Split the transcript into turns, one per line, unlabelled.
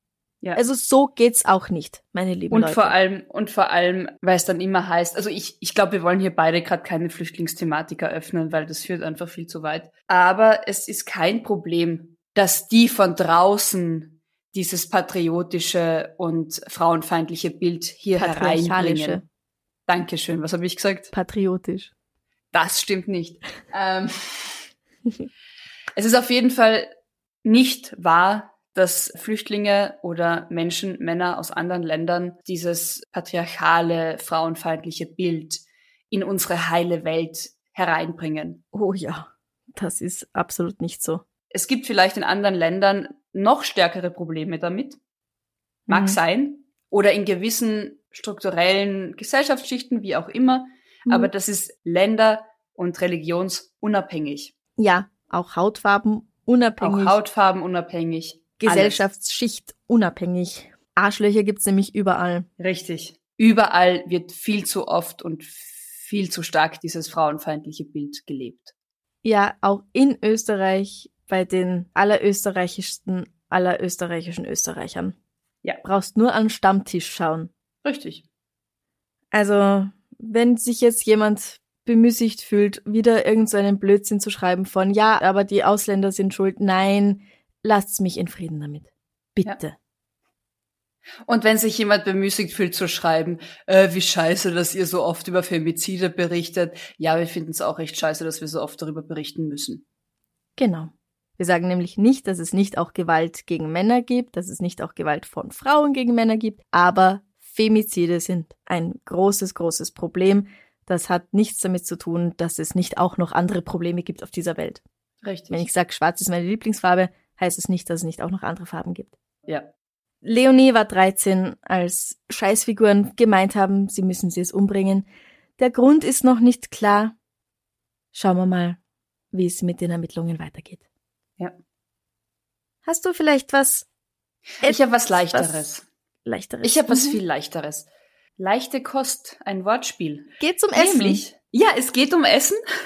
Ja.
Also so geht's auch nicht, meine lieben
und
Leute.
vor allem, und vor allem, weil es dann immer heißt, also ich, ich glaube, wir wollen hier beide gerade keine Flüchtlingsthematik eröffnen, weil das führt einfach viel zu weit. Aber es ist kein Problem, dass die von draußen dieses patriotische und frauenfeindliche Bild hier
Patriarchalische.
hereinbringen. Dankeschön. Was habe ich gesagt?
patriotisch.
Das stimmt nicht. ähm, es ist auf jeden Fall nicht wahr, dass Flüchtlinge oder Menschen, Männer aus anderen Ländern dieses patriarchale, frauenfeindliche Bild in unsere heile Welt hereinbringen.
Oh ja, das ist absolut nicht so.
Es gibt vielleicht in anderen Ländern noch stärkere Probleme damit, mag
Mhm.
sein, oder in gewissen strukturellen Gesellschaftsschichten, wie auch immer,
Mhm.
aber das ist länder- und religionsunabhängig.
Ja, auch Hautfarben unabhängig,
Auch Hautfarben unabhängig.
Gesellschaftsschicht unabhängig. Arschlöcher gibt's nämlich überall.
Richtig. Überall wird viel zu oft und viel zu stark dieses frauenfeindliche Bild gelebt.
Ja, auch in Österreich bei den allerösterreichischsten aller österreichischen Österreichern.
Ja.
Brauchst nur an den Stammtisch schauen.
Richtig.
Also, wenn sich jetzt jemand bemüßigt fühlt, wieder irgendeinen Blödsinn zu schreiben von, ja, aber die Ausländer sind schuld, nein, lasst mich in Frieden damit. Bitte.
Und wenn sich jemand bemüßigt fühlt zu schreiben, äh, wie scheiße, dass ihr so oft über Femizide berichtet. Ja, wir finden es auch echt scheiße, dass wir so oft darüber berichten müssen.
Genau. Wir sagen nämlich nicht, dass es nicht auch Gewalt gegen Männer gibt, dass es nicht auch Gewalt von Frauen gegen Männer gibt, aber Femizide sind ein großes, großes Problem. Das hat nichts damit zu tun, dass es nicht auch noch andere Probleme gibt auf dieser Welt.
Richtig.
Wenn ich sage, schwarz ist meine Lieblingsfarbe, heißt es nicht, dass es nicht auch noch andere Farben gibt.
ja.
Leonie war 13, als Scheißfiguren gemeint haben, sie müssen sie es umbringen. Der Grund ist noch nicht klar. Schauen wir mal, wie es mit den Ermittlungen weitergeht.
Ja.
Hast du vielleicht was?
Ich habe was
etwas
Leichteres.
leichteres.
Ich habe was
Mhm.
viel Leichteres. Leichte Kost, ein Wortspiel.
Geht zum Essen.
Nämlich- Ja, es geht um Essen.